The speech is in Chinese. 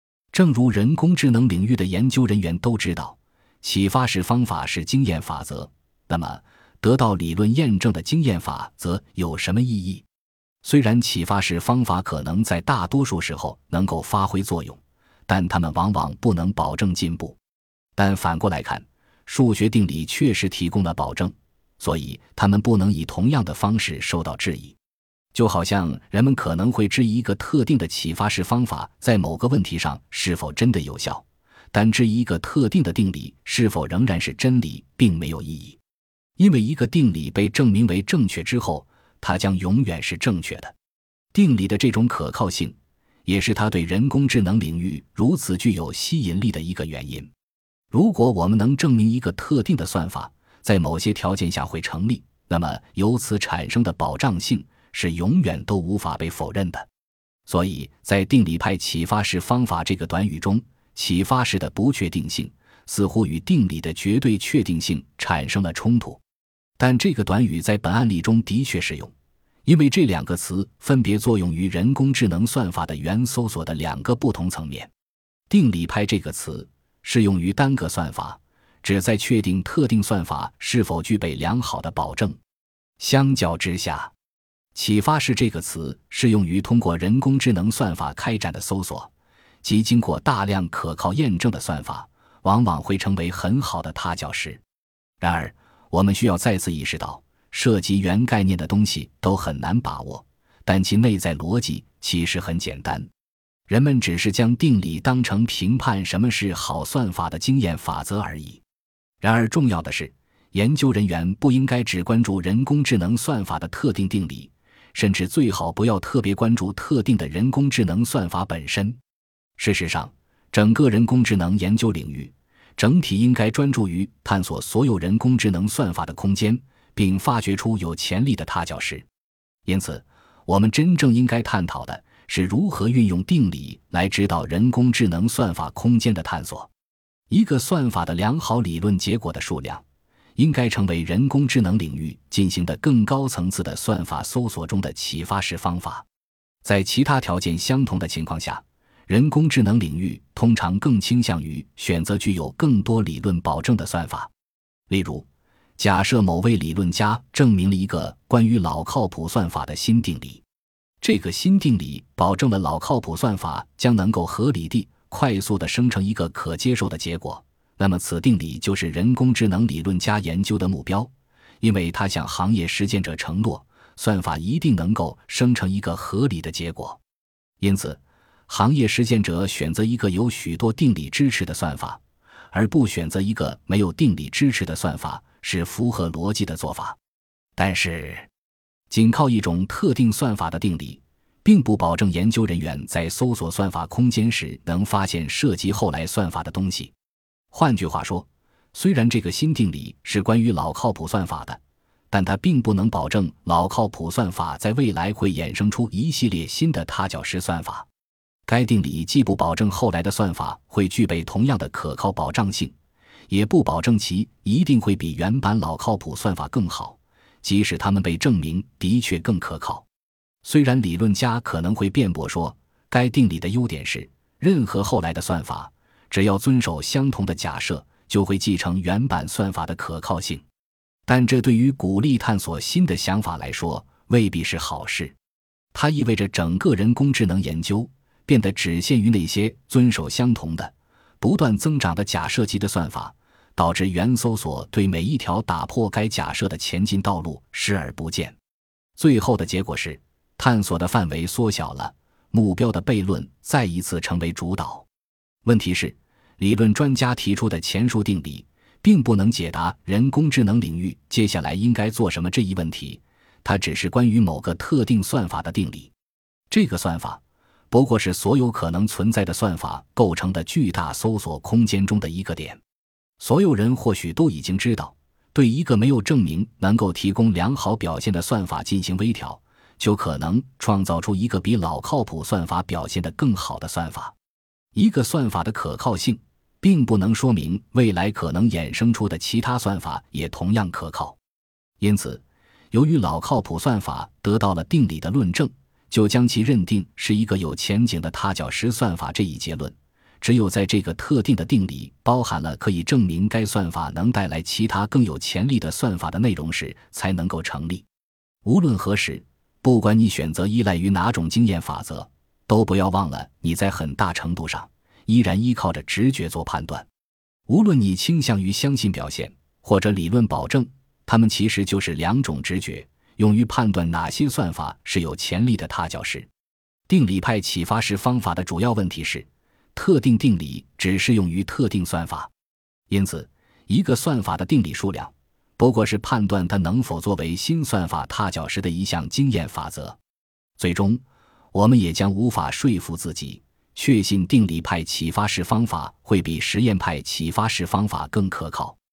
正如人工智能领域的研究人员都知道，启发式方法是经验法则。那么，得到理论验证的经验法则有什么意义？虽然启发式方法可能在大多数时候能够发挥作用，但它们往往不能保证进步。但反过来看，数学定理确实提供了保证，所以它们不能以同样的方式受到质疑。就好像人们可能会质疑一个特定的启发式方法在某个问题上是否真的有效，但质疑一个特定的定理是否仍然是真理并没有意义，因为一个定理被证明为正确之后。它将永远是正确的。定理的这种可靠性，也是它对人工智能领域如此具有吸引力的一个原因。如果我们能证明一个特定的算法在某些条件下会成立，那么由此产生的保障性是永远都无法被否认的。所以在定理派启发式方法这个短语中，启发式的不确定性似乎与定理的绝对确定性产生了冲突。但这个短语在本案例中的确适用，因为这两个词分别作用于人工智能算法的原搜索的两个不同层面。定理派这个词适用于单个算法，旨在确定特定算法是否具备良好的保证。相较之下，启发式这个词适用于通过人工智能算法开展的搜索，即经过大量可靠验证的算法，往往会成为很好的踏脚石。然而，我们需要再次意识到，涉及原概念的东西都很难把握，但其内在逻辑其实很简单。人们只是将定理当成评判什么是好算法的经验法则而已。然而，重要的是，研究人员不应该只关注人工智能算法的特定定理，甚至最好不要特别关注特定的人工智能算法本身。事实上，整个人工智能研究领域。整体应该专注于探索所有人工智能算法的空间，并发掘出有潜力的踏脚石。因此，我们真正应该探讨的是如何运用定理来指导人工智能算法空间的探索。一个算法的良好理论结果的数量，应该成为人工智能领域进行的更高层次的算法搜索中的启发式方法。在其他条件相同的情况下。人工智能领域通常更倾向于选择具有更多理论保证的算法。例如，假设某位理论家证明了一个关于老靠谱算法的新定理，这个新定理保证了老靠谱算法将能够合理地、快速地生成一个可接受的结果，那么此定理就是人工智能理论家研究的目标，因为他向行业实践者承诺，算法一定能够生成一个合理的结果。因此。行业实践者选择一个有许多定理支持的算法，而不选择一个没有定理支持的算法，是符合逻辑的做法。但是，仅靠一种特定算法的定理，并不保证研究人员在搜索算法空间时能发现涉及后来算法的东西。换句话说，虽然这个新定理是关于老靠谱算法的，但它并不能保证老靠谱算法在未来会衍生出一系列新的踏脚石算法。该定理既不保证后来的算法会具备同样的可靠保障性，也不保证其一定会比原版老靠谱算法更好，即使它们被证明的确更可靠。虽然理论家可能会辩驳说，该定理的优点是任何后来的算法只要遵守相同的假设，就会继承原版算法的可靠性，但这对于鼓励探索新的想法来说未必是好事。它意味着整个人工智能研究。变得只限于那些遵守相同的、不断增长的假设集的算法，导致原搜索对每一条打破该假设的前进道路视而不见。最后的结果是，探索的范围缩小了，目标的悖论再一次成为主导。问题是，理论专家提出的前述定理并不能解答人工智能领域接下来应该做什么这一问题，它只是关于某个特定算法的定理。这个算法。不过是所有可能存在的算法构成的巨大搜索空间中的一个点。所有人或许都已经知道，对一个没有证明能够提供良好表现的算法进行微调，就可能创造出一个比老靠谱算法表现得更好的算法。一个算法的可靠性，并不能说明未来可能衍生出的其他算法也同样可靠。因此，由于老靠谱算法得到了定理的论证，就将其认定是一个有前景的踏脚石算法。这一结论，只有在这个特定的定理包含了可以证明该算法能带来其他更有潜力的算法的内容时，才能够成立。无论何时，不管你选择依赖于哪种经验法则。都不要忘了，你在很大程度上依然依靠着直觉做判断。无论你倾向于相信表现或者理论保证，它们其实就是两种直觉，用于判断哪些算法是有潜力的踏脚石。定理派启发式方法的主要问题是，特定定理只适用于特定算法，因此，一个算法的定理数量不过是判断它能否作为新算法踏脚石的一项经验法则。最终。我们也将无法说服自己，确信定理派启发式方法会比实验派启发式方法更可靠。